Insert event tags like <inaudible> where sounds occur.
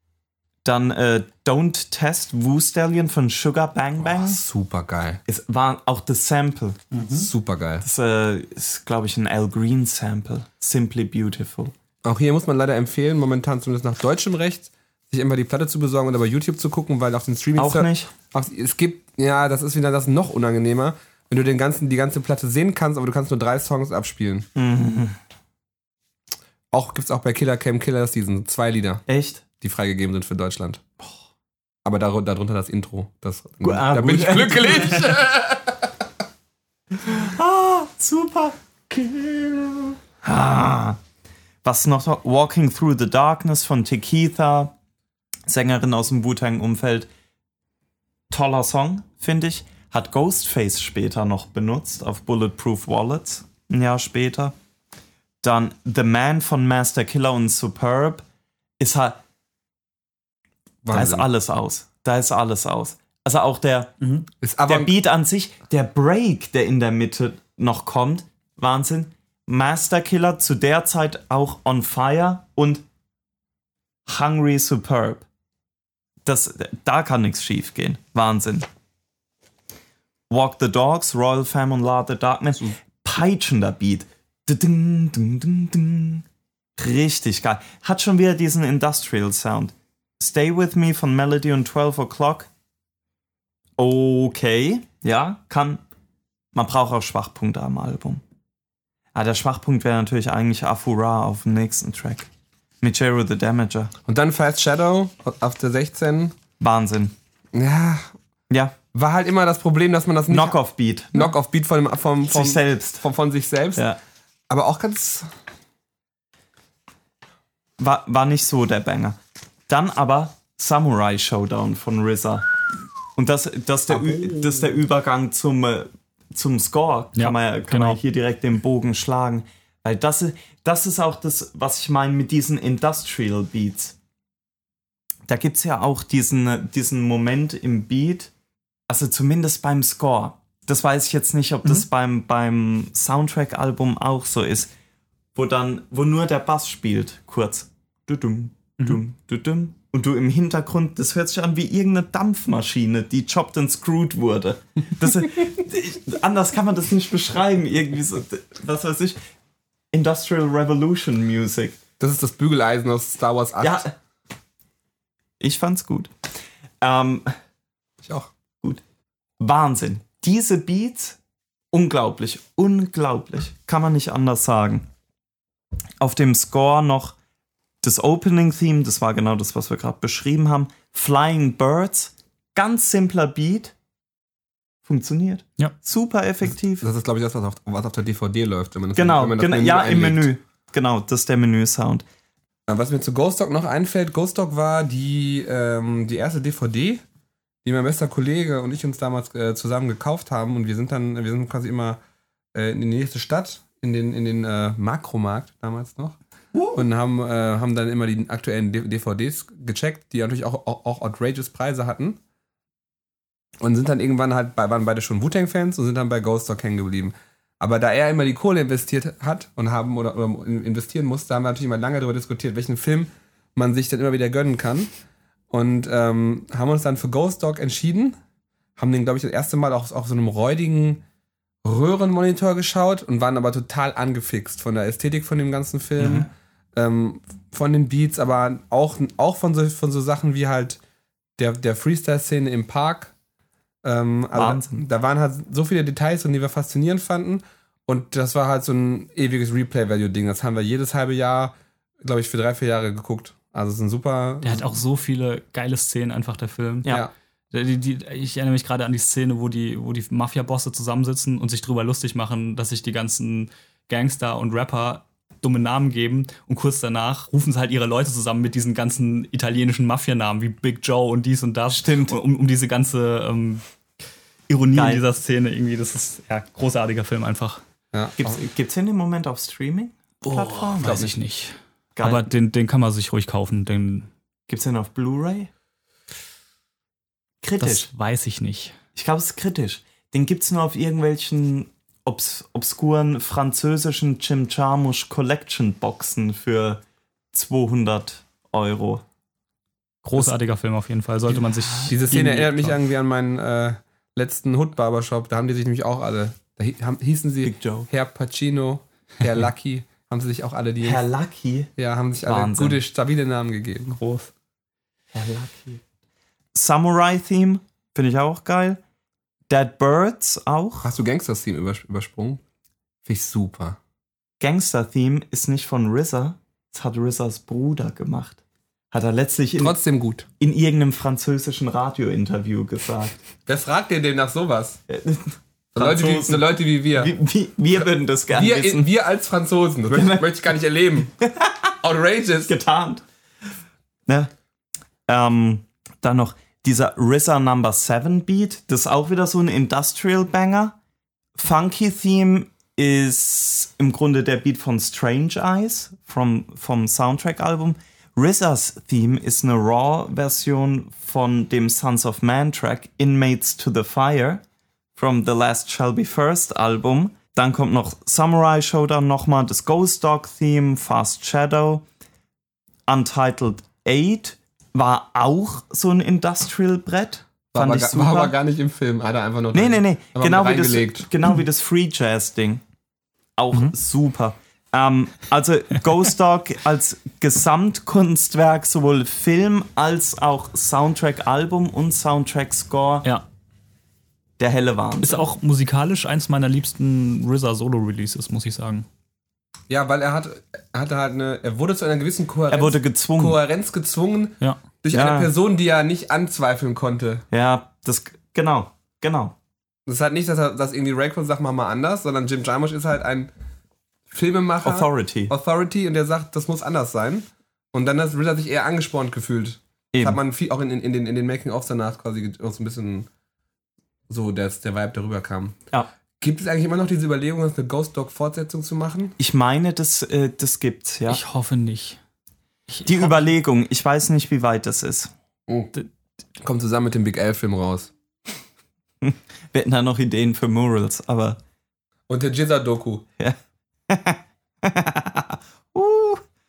Dann äh, Don't Test Woo Stallion von Sugar Bang Bang. Super geil. Es war auch das Sample. Super geil. Das äh, ist, glaube ich, ein Al Green Sample. Simply Beautiful. Auch hier muss man leider empfehlen, momentan zumindest nach deutschem Recht, sich immer die Platte zu besorgen und aber YouTube zu gucken, weil auf den Streaming Auch nicht? Auf, es gibt, ja, das ist wieder das noch unangenehmer, wenn du den ganzen, die ganze Platte sehen kannst, aber du kannst nur drei Songs abspielen. Mhm. Auch gibt's auch bei Killer Cam Killer Season zwei Lieder, Echt? die freigegeben sind für Deutschland. Aber daru- darunter das Intro. Das, ah, da bin gut. ich glücklich. <laughs> Ah, super. Ah. Was noch? Walking Through the Darkness von Tikitha, Sängerin aus dem Wu-Tang-Umfeld. Toller Song, finde ich. Hat Ghostface später noch benutzt auf Bulletproof Wallets, ein Jahr später. Dann The Man von Master Killer und Superb. Ist halt, da ist Wahnsinn. alles aus. Da ist alles aus. Also auch der Ist der aber Beat an sich, der Break, der in der Mitte noch kommt, Wahnsinn. Masterkiller zu der Zeit auch on fire und Hungry Superb. Das, da kann nichts schief gehen. Wahnsinn. Walk the Dogs, Royal Fam und Lord the Darkness. Peitschender Beat. Ding, ding, ding, ding. Richtig geil. Hat schon wieder diesen Industrial Sound. Stay With Me von Melody und 12 O'Clock. Okay, ja, kann. Man braucht auch Schwachpunkte am Album. Ah, der Schwachpunkt wäre natürlich eigentlich Afura auf dem nächsten Track. Mit Jero the Damager. und dann Fast Shadow auf der 16. Wahnsinn. Ja, Ja, war halt immer das Problem, dass man das nicht Knock-Off-Beat. Knock-off-Beat von, dem- vom, vom, Sich selbst. Von, von sich selbst. Ja. Aber auch ganz. War, war nicht so der Banger. Dann aber Samurai Showdown von RZA. Und das, das, der, Ü- das ist der Übergang zum, äh, zum Score. Kann, Ja, man, ja- kann genau. man hier direkt den Bogen schlagen. Weil das, i- das ist auch das, was ich meine mit diesen Industrial Beats. Da gibt es ja auch diesen, äh, diesen Moment im Beat, also zumindest beim Score. Das weiß ich jetzt nicht, ob Mhm. das beim, beim Soundtrack-Album auch so ist, wo dann, wo nur der Bass spielt, kurz. Du-dum, dum, du-dum. Und du im Hintergrund, das hört sich an wie irgendeine Dampfmaschine, die chopped and screwed wurde. Das, <laughs> ich- anders kann man das nicht beschreiben, irgendwie so, was weiß ich. Industrial Revolution Music. Das ist das Bügeleisen aus Star Wars 8. Ja. Ich fand's gut. Ähm, Ich auch. Wahnsinn. Diese Beats, unglaublich, unglaublich. Kann man nicht anders sagen. Auf dem Score noch das Opening-Theme, das war genau das, was wir gerade beschrieben haben. Flying Birds, ganz simpler Beat. Funktioniert. Ja. Super effektiv. Das ist, glaube ich, das, was auf, was auf der DVD läuft. Wenn man das, genau, wenn man das genau ja, im einlegt. Menü. Genau, das ist der Menü-Sound. Aber Was mir zu Ghost Dog noch einfällt, Ghost Dog war die, ähm, die erste DVD, die mein bester Kollege und ich uns damals äh, zusammen gekauft haben. Und wir sind dann, wir sind quasi immer äh, in die nächste Stadt, in den, in den äh, Makromarkt damals noch. Und haben, äh, haben dann immer die aktuellen D- DVDs gecheckt, die natürlich auch, auch, auch outrageous Preise hatten. Und sind dann irgendwann halt, bei- waren beide schon Wu-Tang-Fans und sind dann bei Ghost Dog hängen geblieben. Aber da er immer die Kohle investiert hat und haben oder, oder in- investieren musste, haben wir natürlich immer lange darüber diskutiert, welchen Film man sich dann immer wieder gönnen kann. Und ähm, haben uns dann für Ghost Dog entschieden, haben den, glaube ich, das erste Mal auf, auf so einem räudigen Röhrenmonitor geschaut und waren aber total angefixt von der Ästhetik von dem ganzen Film, ähm, von den Beats, aber auch, auch von, so, von so Sachen wie halt der, der Freestyle-Szene im Park. Ähm, also Wahnsinn. Da waren halt so viele Details drin, die wir faszinierend fanden. Und das war halt so ein ewiges Replay-Value-Ding. Das haben wir jedes halbe Jahr, glaube ich, für drei, vier Jahre geguckt. Also es ist ein super. Der hat auch so viele geile Szenen, einfach der Film. Ja. Die, die, ich erinnere mich gerade an die Szene, wo die, wo die Mafia-Bosse zusammensitzen und sich drüber lustig machen, dass sich die ganzen Gangster und Rapper dumme Namen geben und kurz danach rufen sie halt ihre Leute zusammen mit diesen ganzen italienischen Mafia-Namen wie Big Joe und dies und das. Stimmt. Um, um diese ganze ähm, Ironie Geil. in dieser Szene irgendwie. Das ist ja großartiger Film einfach. ja. Gibt's, gibt's den im Moment auf Streaming? Boah, Weiß ich nicht. Geil. Aber den, den kann man sich ruhig kaufen. Den, Gibt's den auf Blu-ray? Kritisch. das weiß ich nicht. Ich glaube, es ist kritisch. Den gibt's nur auf irgendwelchen obs obskuren französischen Jim Jarmusch Collection Boxen für 200 Euro. Großartiger Film auf jeden Fall. Sollte man sich. Diese Szene ihn- erinnert mich irgendwie an meinen äh, letzten Hood Barbershop. Da haben die sich nämlich auch alle. Da hi- haben, hießen sie Big Joe. Herr Pacino, Herr <laughs> Lucky. haben sie sich auch alle die. Herr Lucky. ja, haben sich alle Wahnsinn. gute, stabile Namen gegeben. Groß. Herr Lucky. Samurai Theme finde ich auch geil. Dead Birds auch. Hast du Gangsters-Team übers- übersprungen? Finde ich super. Gangster Theme ist nicht von RZA. Das hat RZAs Bruder gemacht. Hat er letztlich in, Trotzdem gut. in irgendeinem französischen Radiointerview gesagt. Wer fragt denn denn nach sowas? So Leute, wie, Äh, Franzosen. so Leute wie wir. Wie- wie- wir würden das gerne Wir, wissen. wir als Franzosen. Das <laughs> möchte, möchte ich gar nicht erleben. Outrageous. Getarnt. Ne? Ähm, dann noch dieser RZA Number 7 Beat. Das ist auch wieder so ein Industrial Banger. Funky Theme ist im Grunde der Beat von Strange Eyes vom, vom Soundtrack-Album. RZA's Theme ist eine Raw-Version von dem Sons of Man-Track Inmates to the Fire from The Last Shall Be First Album. Dann kommt noch Samurai Showdown nochmal, das Ghost Dog Theme, Fast Shadow. Untitled 8 war auch so ein Industrial-Brett. War, Fand aber ich gar- super. war aber gar nicht im Film. Hat er einfach nur. Nee, nee, nee. einfach mit Genau wie, das, reingelegt. genau wie das Free Jazz Ding. Auch super. Ähm, also Ghost Dog als Gesamtkunstwerk, sowohl Film als auch Soundtrack-Album und Soundtrack-Score, Ja. der helle Wahnsinn. Ist auch musikalisch eins meiner liebsten RZA Solo-Releases, muss ich sagen. Ja, weil er hat, er hatte halt eine. Er wurde zu einer gewissen Kohärenz, Er wurde gezwungen. Kohärenz gezwungen Ja. durch Ja. eine Person, die er nicht anzweifeln konnte. Ja, das, genau, genau. Das ist halt nicht, dass er dass irgendwie Raycon sagt, mach mal anders, sondern Jim Jarmusch ist halt ein Filmemacher, Authority. Authority und der sagt, das muss anders sein. Und dann hat Ritter sich eher angespornt gefühlt. Das hat Eben. man viel, auch in, in, in den, in den Making-ofs danach quasi ge- auch so ein bisschen so, dass der Vibe darüber kam. Ja. Gibt es eigentlich immer noch diese Überlegung, dass eine Ghost Dog-Fortsetzung zu machen? Ich meine, das, äh, das gibt's, ja. Ich hoffe nicht. Ich, Die ich hoffe- Überlegung, ich weiß nicht, wie weit das ist. Kommt zusammen mit dem Big L-Film raus. Wir hätten da noch Ideen für Murals, aber Und der Jizza-Doku. uh,